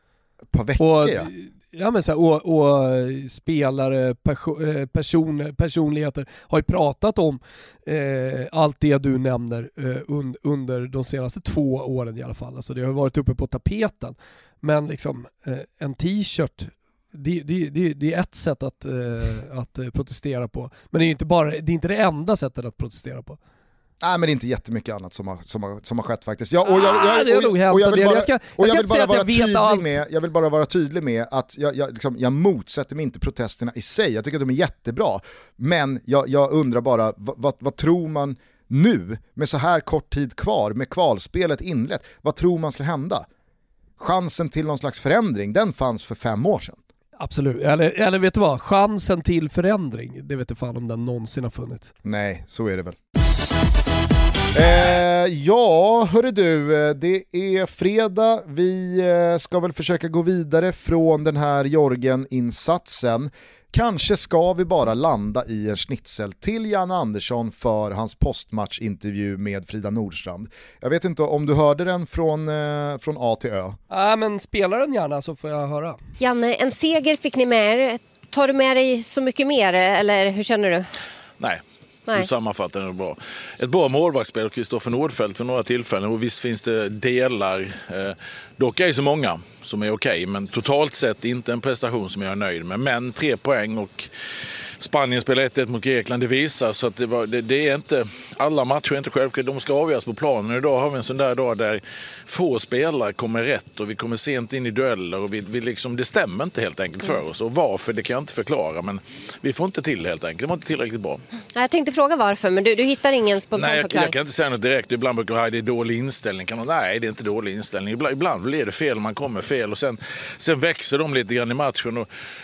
Ett par veckor och, ja. ja men så här, och, och, spelare, perso eh, person, personligheter har ju pratat om eh, allt det du nämner eh, un, under de senaste två åren i alla fall. Alltså det har varit uppe på tapeten. Men liksom eh, en t-shirt det, det, det, det, är ett sätt att, eh, att protestera på. Men det är inte, bara, det är inte det enda sättet att protestera på. Nej men det är inte jättemycket annat som har, som har, som har skett faktiskt. Jag, och jag, jag, jag, och, och jag vill bara, jag ska, jag ska inte säga att jag vet allt. Med, jag vill bara vara tydlig med att jag, jag, liksom, jag motsätter mig inte protesterna i sig, jag tycker att de är jättebra. Men jag, jag undrar bara, vad, vad, vad tror man nu, med så här kort tid kvar, med kvalspelet inlett, vad tror man ska hända? Chansen till någon slags förändring, den fanns för fem år sedan. Absolut, eller, eller vet du vad? Chansen till förändring, det vet du fan om den någonsin har funnits. Nej, så är det väl. Eh, ja, hörru du, eh, det är fredag. Vi eh, ska väl försöka gå vidare från den här Jorgen-insatsen. Kanske ska vi bara landa i en schnitzel till Jan Andersson för hans postmatchintervju med Frida Nordstrand. Jag vet inte om du hörde den från, eh, från A till Ö? Nej, men spela den gärna så får jag höra. Janne, en seger fick ni med er. Tar du med dig så mycket mer, eller hur känner du? Nej, Nej. Du sammanfattar det bra. Ett bra målvaktsspel av Kristoffer Nordfeldt för några tillfällen och visst finns det delar, eh, dock ej så många, som är okej. Okay, men totalt sett inte en prestation som jag är nöjd med. Men tre poäng och Spanien spelar 1-1 mot Grekland, det visar. Så att det, var, det, det, är inte, alla matcher är inte självklart, de ska avgöras på planen. Idag har vi en sån där dag där få spelare kommer rätt och vi kommer sent in i dueller. Och vi, vi liksom, det stämmer inte helt enkelt för oss. Och varför, det kan jag inte förklara. Men vi får inte till det helt enkelt. Det var inte tillräckligt bra. Jag tänkte fråga varför, men du, du hittar ingen spontan Nej, jag, jag, kan inte säga något direkt. Ibland brukar att det är dålig inställning. Kan man, nej, det är inte dålig inställning. Ibland, ibland blir det fel, man kommer fel. Och sen, sen växer de lite grann i matchen. Och,